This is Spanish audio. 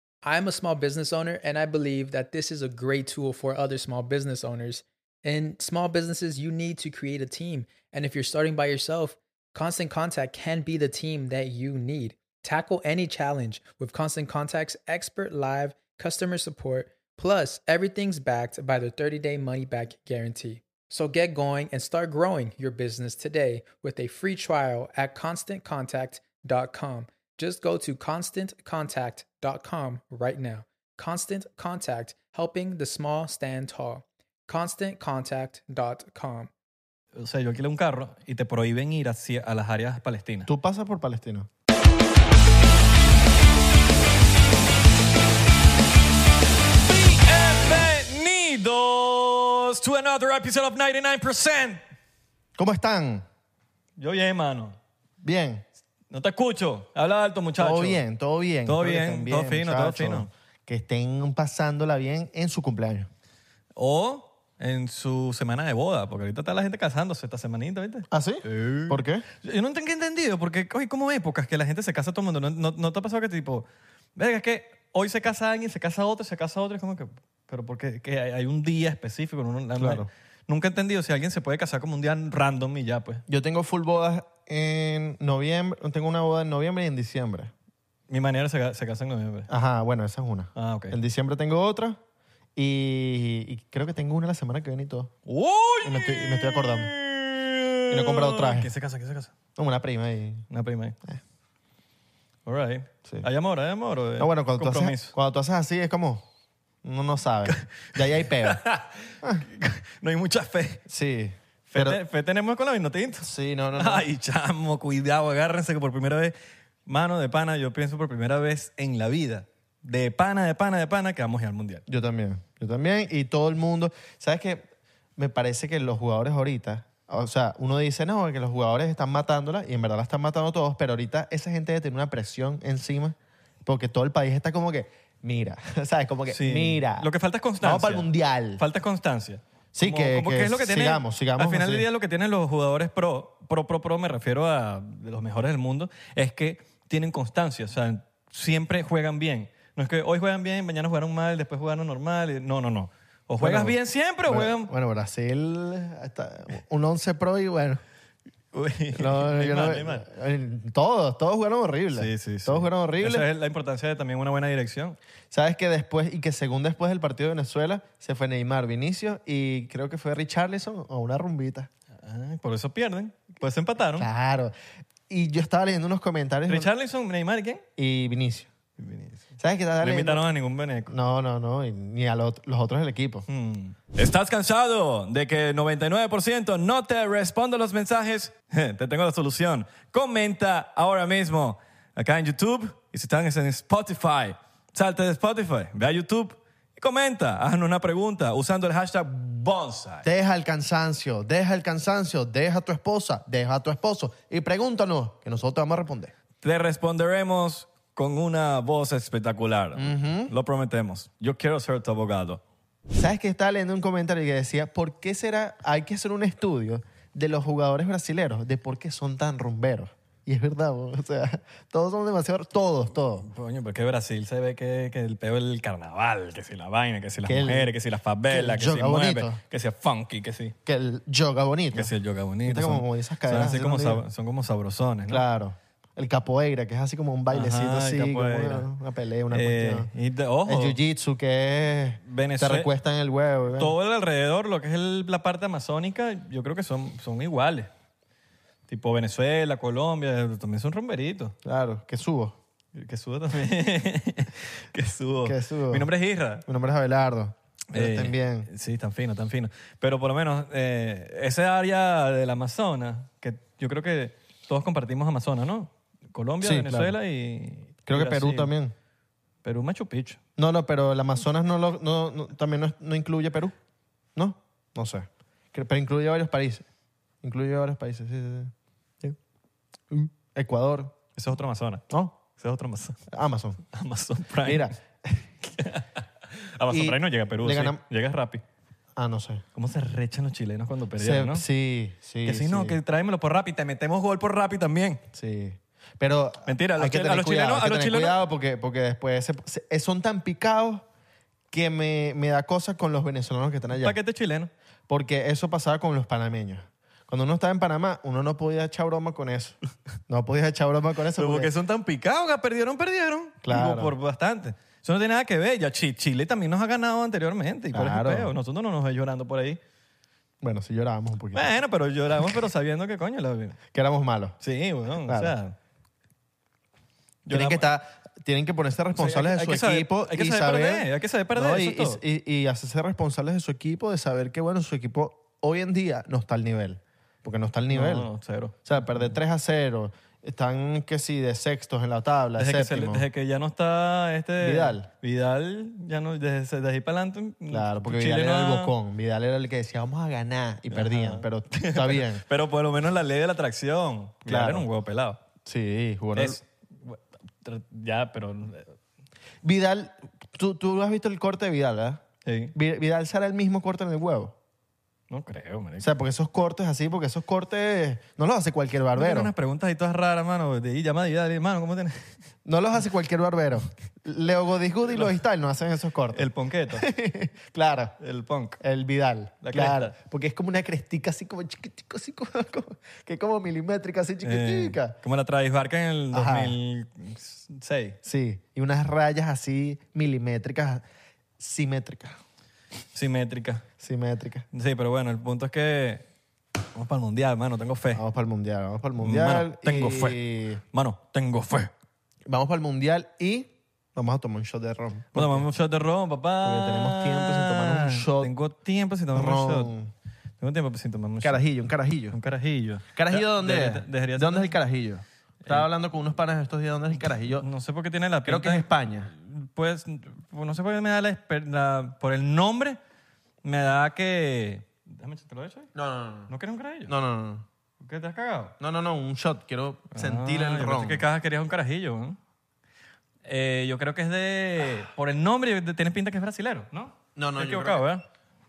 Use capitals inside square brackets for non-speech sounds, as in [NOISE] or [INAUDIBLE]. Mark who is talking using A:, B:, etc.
A: I'm a small business owner, and I believe that this is a great tool for other small business owners. In small businesses, you need to create a team. And if you're starting by yourself, Constant Contact can be the team that you need. Tackle any challenge with Constant Contact's expert live customer support. Plus, everything's backed by their 30 day money back guarantee. So get going and start growing your business today with a free trial at constantcontact.com. Just go to constantcontact.com right now. Constant Contact, helping the small stand tall. ConstantContact.com.
B: O sea, yo alquilé un carro y te prohíben ir hacia, a las áreas palestinas.
C: Tú pasas por Palestina.
B: Bienvenidos to another episode of 99%.
C: ¿Cómo están?
B: Yo bien, mano.
C: Bien.
B: No te escucho. Habla alto, muchacho.
C: Todo bien, todo bien.
B: Todo
C: Espero que
B: bien,
C: estén
B: todo fino, todo
C: muchachos.
B: fino.
C: Que estén pasándola bien en su cumpleaños.
B: O en su semana de boda, porque ahorita está la gente casándose esta semanita, ¿viste?
C: ¿Ah, sí? ¿Por qué?
B: Yo no tengo entendido, porque hoy como épocas que la gente se casa todo el mundo. ¿No, no, no te ha pasado que tipo, verga, es que hoy se casa alguien, se casa otro, se casa otro? Es como que, pero porque que hay hay un día específico. uno- la-
C: Claro.
B: Nunca he entendido si alguien se puede casar como un día random y ya, pues.
C: Yo tengo full bodas en noviembre. Tengo una boda en noviembre y en diciembre.
B: Mi manera se, ca- se casa en noviembre.
C: Ajá, bueno, esa es una.
B: Ah, ok.
C: En diciembre tengo otra. Y, y creo que tengo una la semana que viene y todo.
B: ¡Uy!
C: Y me estoy- me estoy acordando. Y no he comprado traje.
B: ¿Quién se casa? ¿Quién se casa?
C: Como una prima y...
B: Una prima ahí. All right.
C: Sí.
B: ¿Hay amor? ¿Hay amor? o es
C: No, bueno, cuando tú, haces,
B: compromiso?
C: cuando tú haces así es como... Uno
B: [LAUGHS]
C: no sabe. Ya ahí hay peo.
B: No hay mucha fe.
C: Sí.
B: Fe,
C: Pero...
B: te- fe tenemos con la vino tinto.
C: Sí, no, no, no.
B: Ay, chamo, cuidado, agárrense que por primera vez, mano de pana, yo pienso por primera vez en la vida, de pana, de pana, de pana, que vamos a ir al mundial.
C: Yo también, yo también. Y todo el mundo, ¿sabes qué? Me parece que los jugadores ahorita, o sea, uno dice, no, que los jugadores están matándola y en verdad la están matando todos, pero ahorita esa gente debe tener una presión encima porque todo el país está como que, mira, [LAUGHS] ¿sabes? Como que,
B: Sí.
C: mira.
B: Lo que falta es constancia.
C: Vamos para el Mundial.
B: Falta constancia.
C: Sí, que- que
B: tiene-
C: sigamos, sigamos
B: Al final
C: así.
B: del día, lo que tienen los jugadores pro, pro, pro, pro, me refiero a de los mejores del mundo, es que tienen constancia, o sea, siempre juegan bien. No es que hoy juegan bien, mañana jugaron mal, después jugaron normal. y- No, no, no. O juegas
C: Bueno,
B: bien siempre o
C: Bueno,
B: juegan.
C: Bueno, Brasil, está un 11 pro y bueno.
B: [LAUGHS] Uy, [LAUGHS]
C: No, no, yo no-
B: Neymar, Neymar.
C: eh, Todos, todos jugaron horrible.
B: Sí, sí, sí.
C: Todos jugaron horrible.
B: Esa es la importancia de también una buena dirección.
C: Sabes que después, y que según después del partido de Venezuela, se fue Neymar, Vinicius y creo que fue Richarlison o una rumbita.
B: Ah, por eso pierden. Pues se empataron.
C: Claro. Y yo estaba leyendo unos comentarios
B: Richarlison, Neymar, ¿quién?
C: y Vinicius. ¿Sabes qué? Estaba
B: No
C: leyendo-
B: invitaron a ningún veneco.
C: No, no, no, y ni a los, los otros del equipo.
B: Hmm. ¿Estás cansado de que 99% no te responde los mensajes? [LAUGHS] Te tengo la solución. Comenta ahora mismo acá en YouTube y si están en Spotify, salte de Spotify, ve a YouTube y comenta. Haznos una pregunta usando el hashtag Bonsai.
C: [LAUGHS] Deja el cansancio, deja el cansancio, deja a tu esposa, deja a tu esposo y pregúntanos, que nosotros te vamos a responder.
B: Te responderemos con una voz espectacular. Lo prometemos. Yo quiero ser tu abogado.
C: ¿Sabes que estaba leyendo un comentario que decía, ¿por qué será, hay que hacer un estudio de los jugadores brasileños, de por qué son tan rumberos? Y es verdad, bo, o sea, [LAUGHS] todos son demasiado, todos, todos.
B: Coño, porque Brasil se ve que, que el peo del carnaval, que si la vaina, que si las
C: Que el-
B: mujeres, que si las favelas,
C: que
B: que,
C: el
B: si
C: yoga
B: mueve,
C: bonito.
B: que si funky, que si,
C: Que el yoga bonito.
B: que si el yoga
C: Viste
B: bonito.
C: como- como esas
B: son
C: caderas
B: así
C: así
B: como,
C: donde-
B: sab- son como sabrosones, ¿no?
C: Claro. El capoeira, que es así como un bailecito
B: Ajá,
C: así,
B: el
C: como
B: capoeira.
C: una, una pelea, una
B: Eh,
C: cuestión.
B: y de- ojo.
C: El jiu-jitsu, que es...
B: Venezue-
C: Te recuestan el huevo. y bueno.
B: Todo el alrededor, lo que es el- la parte amazónica, yo creo que son, son iguales. Tipo Venezuela, Colombia, también son romberitos.
C: Claro, que subo.
B: Que subo también. [LAUGHS] que subo.
C: Que subo.
B: Mi nombre es Isra.
C: Mi nombre es Abelardo. Pero
B: Eh,
C: estén bien.
B: Sí, tan fino, tan fino. Pero por lo menos eh, esa área del Amazonas, que yo creo que todos compartimos Amazonas, ¿no? Colombia,
C: Sí,
B: Venezuela
C: claro.
B: y.
C: Creo
B: y
C: que Perú
B: Brasil.
C: también.
B: Perú, Machu Picchu.
C: No, no, pero el Amazonas no lo- no- no- también no, es- no incluye Perú. ¿No? No sé. Cre- Pero incluye varios países. Incluye varios países, sí, sí, sí. Sí. Mm. Ecuador.
B: Ese es otro Amazonas.
C: No,
B: Ese es otro Amazonas.
C: Amazon.
B: [LAUGHS] Amazon Prime.
C: Mira.
B: Amazon
C: y
B: Prime no llega a Perú.
C: le
B: sí.
C: ganam-
B: Llega rápido.
C: Ah, no sé.
B: ¿Cómo se rechan los chilenos cuando
C: Se-
B: perdieron, no?
C: Sí, sí.
B: que si
C: sí,
B: no, que tráemelo por Rappi. Te metemos gol por Rappi también.
C: Sí. Pero.
B: Mentira, a
C: hay
B: los
C: que
B: chil- a
C: tener
B: los
C: cuidado,
B: chilenos-
C: hay
B: a
C: que
B: los
C: tener
B: chilenos-
C: Cuidado porque, porque después se- se- son tan picados que me, me da cosas con los venezolanos que están allá.
B: Paquete chileno.
C: Porque eso pasaba con los panameños. Cuando uno estaba en Panamá, uno no podía echar broma con eso. No podía echar broma con eso.
B: Pero
C: porque-
B: porque son tan picados, que perdieron, perdieron.
C: Pues, Claro.
B: Digo, por bastante. Eso no tiene nada que ver. Ya Chi- Chile también nos ha ganado anteriormente. Y
C: Claro.
B: por eso nosotros no nos ve llorando por ahí.
C: Bueno, sí llorábamos un poquito.
B: Bueno, pero lloramos, pero sabiendo que coño. la-
C: Que éramos malos.
B: Sí, bueno, o
C: Claro.
B: sea.
C: Tienen
B: lloramos-
C: que, estar, tienen que ponerse responsables
B: hay-
C: de
B: hay
C: su
B: que saber-
C: equipo.
B: hay que
C: y
B: saber
C: saber
B: perder, hay que saber perder,
C: y,
B: eso es todo.
C: y- y- y hacerse responsables de su equipo, de saber que, bueno, su equipo hoy en día no está al nivel. Porque no está al nivel.
B: No, no, cero.
C: O sea, perder 3 a 0. Están, que sí, de sextos en la tabla,
B: Desde que, se-
C: séptimo.
B: desde que ya no está este.
C: Vidal.
B: Vidal, ya no. Desde, desde ahí para adelante.
C: Claro, porque
B: Chile
C: Vidal
B: no
C: era el
B: ha-
C: bocón. Vidal era el que decía, vamos a ganar. Y perdían, pero
B: [LAUGHS]
C: está bien.
B: Pero por lo menos la ley de la atracción. Claro.
C: Claro.
B: era un huevo pelado.
C: Sí, jugó en el-
B: Es- ya, pero.
C: Vidal, tú, tú has visto el corte de Vidal, ¿verdad?
B: Sí.
C: Vi- Vidal será el mismo corte en el huevo.
B: eh, No creo, marico.
C: O sea, porque esos cortes así, porque esos cortes no los hace cualquier
B: Tengo
C: barbero.
B: unas preguntas ahí todas raras, mano. De ahí llama y dale, mano, ¿cómo
C: [LAUGHS]
B: tienes?
C: No los hace cualquier barbero. Leo Godisgood y los Style no hacen esos cortes.
B: El ponqueto,
C: [LAUGHS] claro,
B: el punk.
C: el Vidal.
B: La
C: claro,
B: cresta.
C: porque es como una crestica así como chiquitica, así como, [LAUGHS] como- que es como milimétrica, así chiquitica.
B: Eh, como la Travis Barker en el
C: Ajá.
B: 2006.
C: Sí, y unas rayas así milimétricas, simétricas,
B: Simétrica.
C: simétricas.
B: Sí, pero bueno, el punto es que vamos para el mundial, mano. Tengo fe.
C: Vamos para el mundial, vamos para el mundial.
B: Mano, tengo
C: y-
B: fe. Mano, tengo fe.
C: Vamos para el mundial y vamos a tomar un shot de ron.
B: Vamos a tomar un shot de ron, papá. Ah,
C: Porque tenemos tiempo sin tomar un shot.
B: Tengo tiempo sin tomar un
C: Ron.
B: shot. Tengo tiempo sin tomar un shot.
C: Carajillo, un carajillo.
B: Un carajillo.
C: ¿Carajillo
B: De-
C: dónde
B: de-
C: es?
B: de- debería
C: ¿De
B: ser- Eh,
C: dónde es el carajillo? Estaba hablando con unos panas estos días, ¿dónde es el carajillo?
B: No sé por qué tiene la
C: Creo que
B: pinta-
C: es España.
B: Pues, no sé por qué me da la, esper- la- Por el nombre, me da que... Déjame echar- ¿te lo he hecho?
C: No, no, no.
B: ¿No quieres un carajillo?
C: No, no, no.
B: ¿Qué te has cagado?
C: No, no, no, un shot. Quiero sentir
B: Ah,
C: el
B: yo
C: ron.
B: pensé que caja querías un carajillo, ¿no? Eh, yo creo que es de... Por el nombre, de- tienes pinta que es brasilero, ¿no?
C: No, no,
B: Estoy
C: yo creo
B: equivocado,